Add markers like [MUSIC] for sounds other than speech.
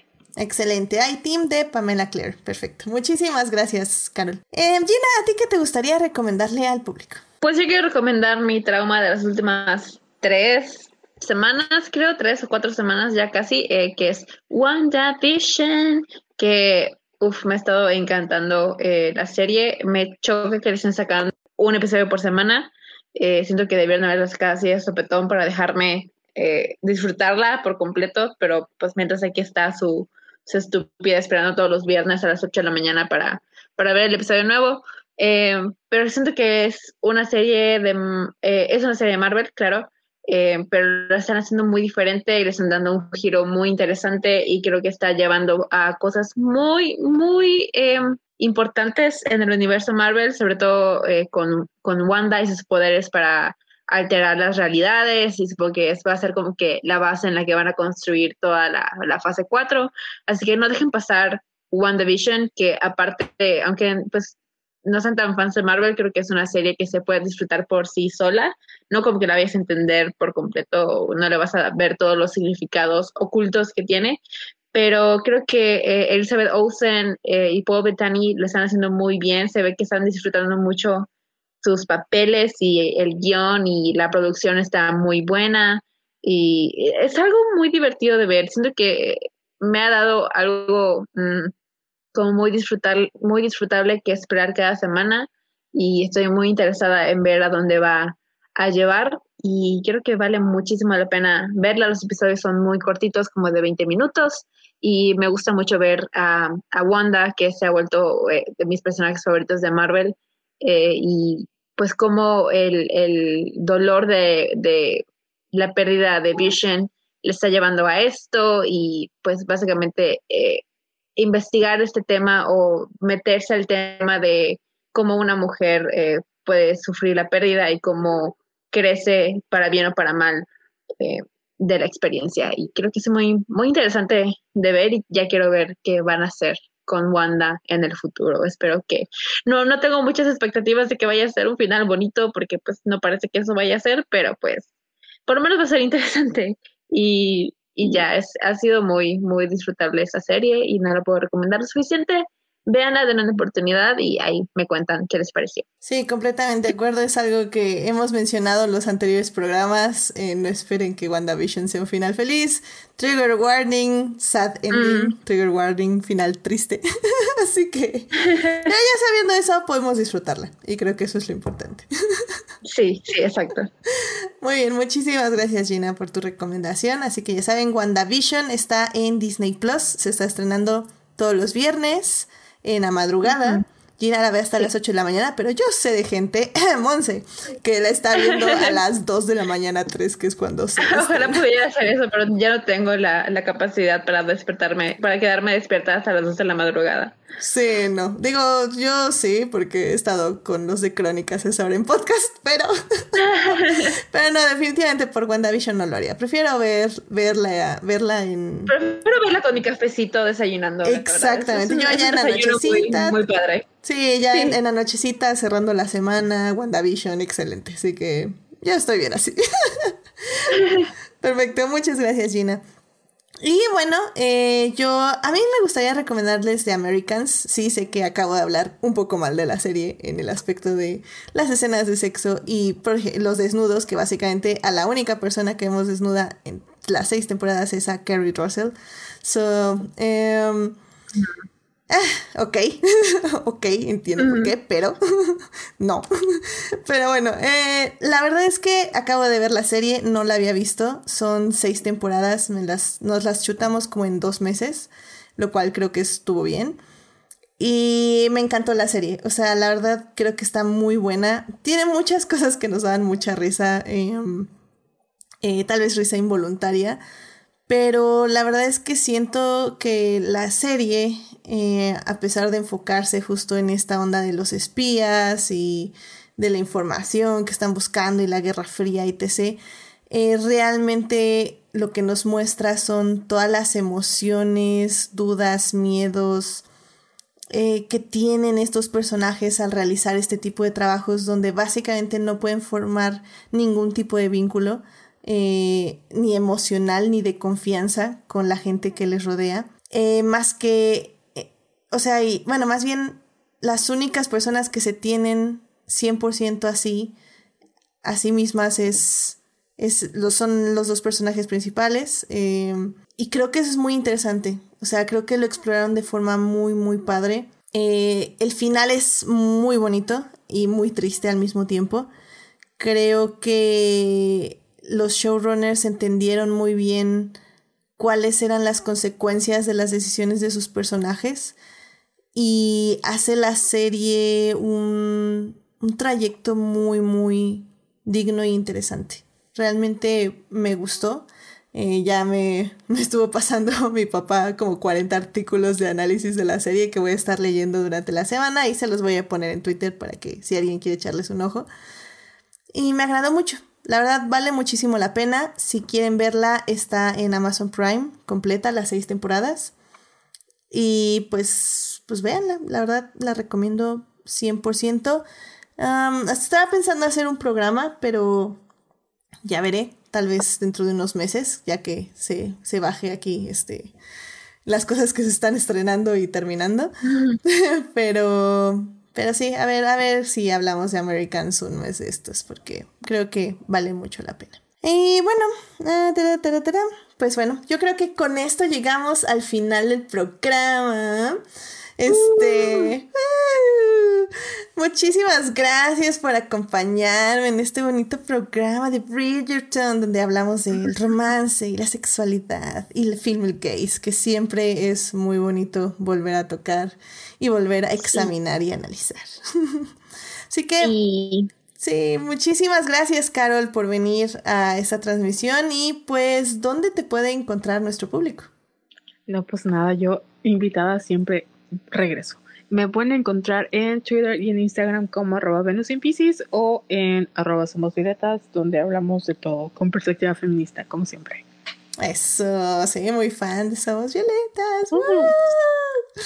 Excelente. Hay team de Pamela Claire. Perfecto. Muchísimas gracias, Carol. Eh, Gina, ¿a ti qué te gustaría recomendarle al público? Pues yo quiero recomendar mi trauma de las últimas tres semanas, creo, tres o cuatro semanas ya casi, eh, que es WandaVision, que uf, me ha estado encantando eh, la serie. Me choca que le estén sacando un episodio por semana. Eh, siento que debieron haberla sacado así de sopetón para dejarme disfrutarla por completo, pero pues mientras aquí está su, se estúpida esperando todos los viernes a las 8 de la mañana para, para ver el episodio nuevo. Eh, pero siento que es una serie de eh, es una serie de Marvel, claro, eh, pero la están haciendo muy diferente y le están dando un giro muy interesante y creo que está llevando a cosas muy, muy importantes en el universo Marvel, sobre todo con, con Wanda y sus poderes para alterar las realidades y supongo que va a ser como que la base en la que van a construir toda la, la fase 4. Así que no dejen pasar WandaVision, que aparte, de, aunque pues no sean tan fans de Marvel, creo que es una serie que se puede disfrutar por sí sola, no como que la vayas a entender por completo, no le vas a ver todos los significados ocultos que tiene, pero creo que eh, Elizabeth Olsen eh, y Paul Bettany lo están haciendo muy bien, se ve que están disfrutando mucho sus papeles y el guion y la producción está muy buena y es algo muy divertido de ver. Siento que me ha dado algo mm, como muy, disfrutar, muy disfrutable que esperar cada semana y estoy muy interesada en ver a dónde va a llevar y creo que vale muchísimo la pena verla. Los episodios son muy cortitos, como de 20 minutos, y me gusta mucho ver a, Wanda, que se ha vuelto eh, de mis personajes favoritos de Marvel, eh, y pues como el, el dolor de, de, la pérdida de Vision le está llevando a esto y pues básicamente eh, investigar este tema o meterse al tema de cómo una mujer eh, puede sufrir la pérdida y cómo crece para bien o para mal eh, de la experiencia. Y creo que es muy, muy interesante de ver y ya quiero ver qué van a hacer con Wanda en el futuro. Espero que no, no tengo muchas expectativas de que vaya a ser un final bonito porque pues no parece que eso vaya a ser, pero pues por lo menos va a ser interesante. Y y ya es, ha sido muy, muy disfrutable esa serie y no la puedo recomendar lo suficiente. Veanla, den una oportunidad y ahí me cuentan qué les pareció. Sí, completamente de acuerdo. Es algo que hemos mencionado en los anteriores programas. Eh, no esperen que WandaVision sea un final feliz. Trigger warning, sad ending. Mm. Trigger warning, final triste. [LAUGHS] Así que ya sabiendo eso, podemos disfrutarla. Y creo que eso es lo importante. [LAUGHS] sí, sí, exacto. Muy bien, muchísimas gracias Gina por tu recomendación. Así que ya saben, WandaVision está en Disney Plus. Se está estrenando todos los viernes en la madrugada. Gina la ve hasta las 8 de la mañana, pero yo sé de gente, [CLEARS THROAT] Monse, que la está viendo a [LAUGHS] las 2 de la mañana, 3, que es cuando se. Ojalá pudiera hacer eso, pero ya no tengo la, la, capacidad para despertarme, para quedarme despierta hasta las 2 de la madrugada. Sí, no. Digo, yo sí, porque he estado con los de Crónicas esa hora en podcast, pero. [LAUGHS] [LAUGHS] pero no, definitivamente por WandaVision no lo haría. Prefiero ver, verla, verla en. Prefiero verla con mi cafecito desayunando. Exactamente. yo ya en la nochecita. Muy, padre. Sí, ya En, en, la nochecita cerrando la semana, WandaVision, excelente. Así que ya estoy bien así. [LAUGHS] Perfecto, muchas gracias, Gina. Y bueno, eh, yo a mí me gustaría recomendarles The Americans. Sí, sé que acabo de hablar un poco mal de la serie en el aspecto de las escenas de sexo y los desnudos, que básicamente a la única persona que vemos desnuda en las seis temporadas es a Carrie Russell. So, um, Ah, ok, [LAUGHS] ok, entiendo por qué, pero [LAUGHS] no. Pero bueno, eh, la verdad es que acabo de ver la serie, no la había visto, son seis temporadas, las, nos las chutamos como en dos meses, lo cual creo que estuvo bien. Y me encantó la serie, o sea, la verdad creo que está muy buena. Tiene muchas [LAUGHS] cosas que nos dan mucha risa, em, eh, tal vez risa involuntaria, pero la verdad es que siento que la serie eh, a pesar de enfocarse justo en esta onda de los espías y de la información que están buscando y la Guerra Fría, etc., eh, realmente lo que nos muestra son todas las emociones, dudas, miedos eh, que tienen estos personajes al realizar este tipo de trabajos donde básicamente no pueden formar ningún tipo de vínculo, ni emocional ni de confianza con la gente que les rodea, más que o sea, y bueno, más bien las únicas personas que se tienen 100% así, a sí mismas es, es, son los dos personajes principales. Em, y creo que eso es muy interesante. O sea, creo que lo exploraron de forma muy, muy padre. Eh, el final es muy bonito y muy triste al mismo tiempo. Creo que los showrunners entendieron muy bien cuáles eran las consecuencias de las decisiones de sus personajes y hace la serie un, trayecto muy, muy digno e interesante. Realmente me gustó. Eh, ya me, [LAUGHS] me, estuvo pasando [LAUGHS] mi papá como 40 artículos de análisis de la serie que voy a estar leyendo durante la semana y se los voy a poner en Twitter para que si alguien quiere echarles un ojo. Y me agradó mucho. La verdad vale muchísimo la pena. Si quieren verla está en Amazon Prime completa las seis temporadas. Y pues, pues véanla, la verdad la recomiendo 100%. hasta estaba pensando hacer un programa, pero ya veré, tal vez dentro de unos meses, ya que se, se baje aquí este, las cosas que se están estrenando y terminando. [LAUGHS] pero, pero sí, a ver, a ver si hablamos de Americans un mes de estos, porque creo que vale mucho la pena. Y bueno, ah, pues bueno, yo creo que con esto llegamos al final del programa. Este. Uh. Muchísimas gracias por acompañarme en este bonito programa de Bridgerton, donde hablamos del romance y la sexualidad y el film gays, que siempre es muy bonito volver a tocar y volver a examinar y analizar. [LAUGHS] Así que Sí, muchísimas gracias, Carol, por venir a esta transmisión y pues, ¿dónde te puede encontrar nuestro público? No, pues nada, yo invitada siempre regreso. Me pueden encontrar en Twitter y en Instagram como arroba Venus o en arroba Somos Violetas, donde hablamos de todo con perspectiva feminista, como siempre. Eso, sí, muy fan de Somos Violetas.